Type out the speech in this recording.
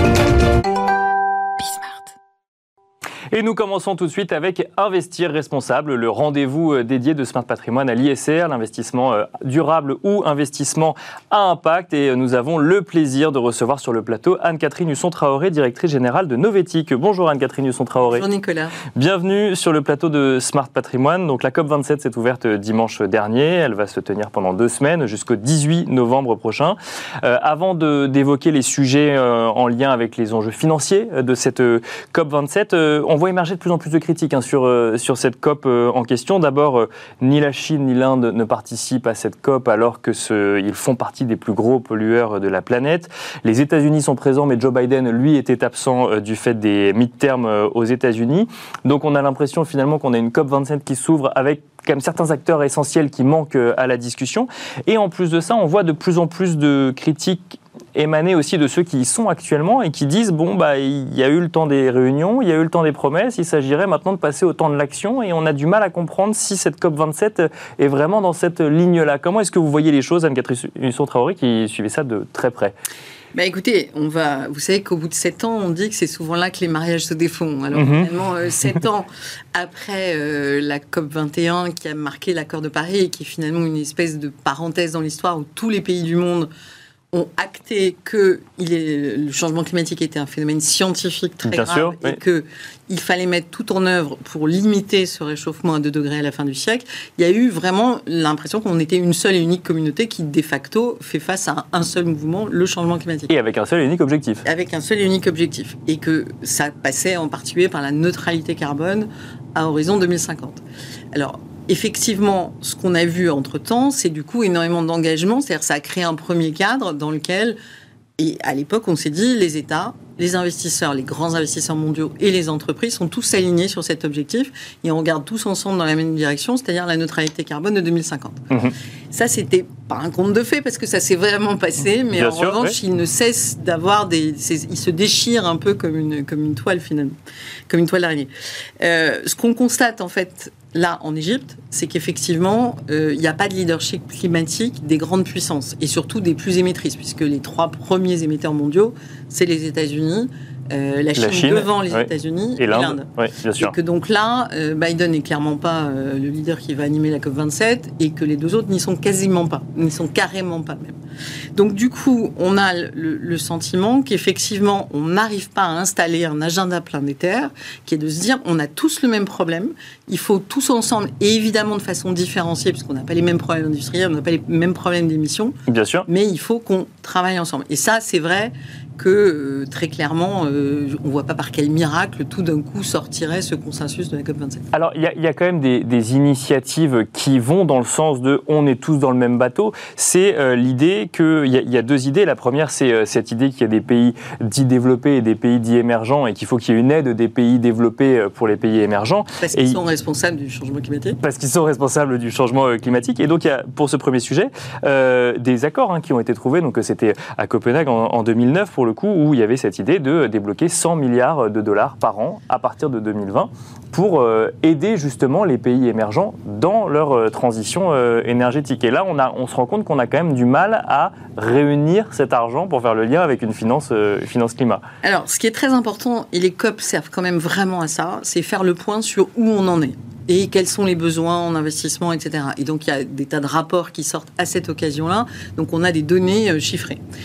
Et nous commençons tout de suite avec Investir responsable, le rendez-vous euh, dédié de Smart Patrimoine à l'ISR, l'investissement euh, durable ou investissement à impact. Et euh, nous avons le plaisir de recevoir sur le plateau Anne-Catherine Husson-Traoré, directrice générale de Novetic. Bonjour Anne-Catherine Husson-Traoré. Bonjour Nicolas. Bienvenue sur le plateau de Smart Patrimoine. Donc la COP27 s'est ouverte dimanche dernier. Elle va se tenir pendant deux semaines jusqu'au 18 novembre prochain. avant d'évoquer les sujets en lien avec les enjeux financiers de cette COP27, on on voit émerger de plus en plus de critiques hein, sur, euh, sur cette COP euh, en question. D'abord, euh, ni la Chine ni l'Inde ne participent à cette COP alors qu'ils font partie des plus gros pollueurs de la planète. Les États-Unis sont présents, mais Joe Biden, lui, était absent du fait des mid-terms aux États-Unis. Donc on a l'impression finalement qu'on a une COP 27 qui s'ouvre avec même certains acteurs essentiels qui manquent à la discussion. Et en plus de ça, on voit de plus en plus de critiques émaner aussi de ceux qui y sont actuellement et qui disent bon bah il y a eu le temps des réunions, il y a eu le temps des promesses, il s'agirait maintenant de passer au temps de l'action et on a du mal à comprendre si cette COP 27 est vraiment dans cette ligne-là. Comment est-ce que vous voyez les choses, Anne-Catherine Husson-Traoré, qui suivait ça de très près? Bah écoutez, on va. Vous savez qu'au bout de sept ans, on dit que c'est souvent là que les mariages se défont. Alors mhm. finalement, euh, sept ans après euh, la COP 21 qui a marqué l'accord de Paris et qui est finalement une espèce de parenthèse dans l'histoire où tous les pays du monde ont acté que il est, le changement climatique était un phénomène scientifique très grave et que il fallait mettre tout en œuvre pour limiter ce réchauffement à 2 degrés à la fin du siècle, il y a eu vraiment l'impression qu'on était une seule et unique communauté qui, de facto, fait face à un seul mouvement, le changement climatique. Et avec un seul et unique objectif. Avec un seul et unique objectif. Et que ça passait en particulier par la neutralité carbone à horizon 2050. Alors, effectivement, ce qu'on a vu entre-temps, c'est du coup énormément d'engagement, c'est-à-dire ça a créé un premier cadre dans lequel, et à l'époque, on s'est dit, les États, les investisseurs, les grands investisseurs mondiaux et les entreprises sont tous alignés sur cet objectif et on regarde tous ensemble dans la même direction, c'est-à-dire la neutralité carbone de 2050. Mhm. Ça, c'était pas un conte de fait parce que ça s'est vraiment passé, mais en revanche, il ne cesse d'avoir des, il se déchire un peu comme une comme une toile finalement, comme une toile d'araignée. Euh, ce qu'on constate en fait là en Égypte, c'est qu'effectivement, euh, il n'y a pas de leadership climatique des grandes puissances et surtout des plus émettrices, puisque les trois premiers émetteurs mondiaux, c'est les États-Unis, euh, la, Chine devant les États-Unis et l'Inde. et que donc là, euh, Biden n'est clairement pas le leader qui va animer la COP27 et que les deux autres n'y sont quasiment pas, n'y sont carrément pas même. Donc du coup, on a le, sentiment qu'effectivement, on n'arrive pas à installer un agenda planétaire qui est de se dire, on a tous le même problème, il faut tous ensemble, et évidemment de façon différenciée, puisqu'on n'a pas les mêmes problèmes industriels, on n'a pas les mêmes problèmes d'émissions. Bien sûr. Mais il faut qu'on travaille ensemble. Et ça, c'est vrai que euh, très clairement, euh, on ne voit pas par quel miracle tout d'un coup sortirait ce consensus de la COP27. Alors il y, a quand même des, initiatives qui vont dans le sens de on est tous dans le même bateau. C'est euh, l'idée qu'il y, y, a deux idées. La première, c'est cette idée qu'il y a des pays dits développés et des pays dits émergents et qu'il faut qu'il y ait une aide des pays développés pour les pays émergents. Parce qu'ils sont responsables du changement climatique Parce qu'ils sont responsables du changement climatique. Et donc il y a pour ce premier sujet des accords hein, qui ont été trouvés. Donc c'était à Copenhague en, en 2009 pour le coup, où il y avait cette idée de débloquer 100 milliards de dollars par an à partir de 2020 pour euh, aider justement les pays émergents dans leur euh, transition euh, énergétique. Et là, on, se rend compte qu'on a quand même du mal à réunir cet argent pour faire le lien avec une finance climat. Alors, ce qui est très important, et les COP servent quand même vraiment à ça, c'est faire le point sur où on en est et quels sont les besoins en investissement, etc. Et donc il y a des tas de rapports qui sortent à cette occasion-là. Donc on a des données euh, chiffrées.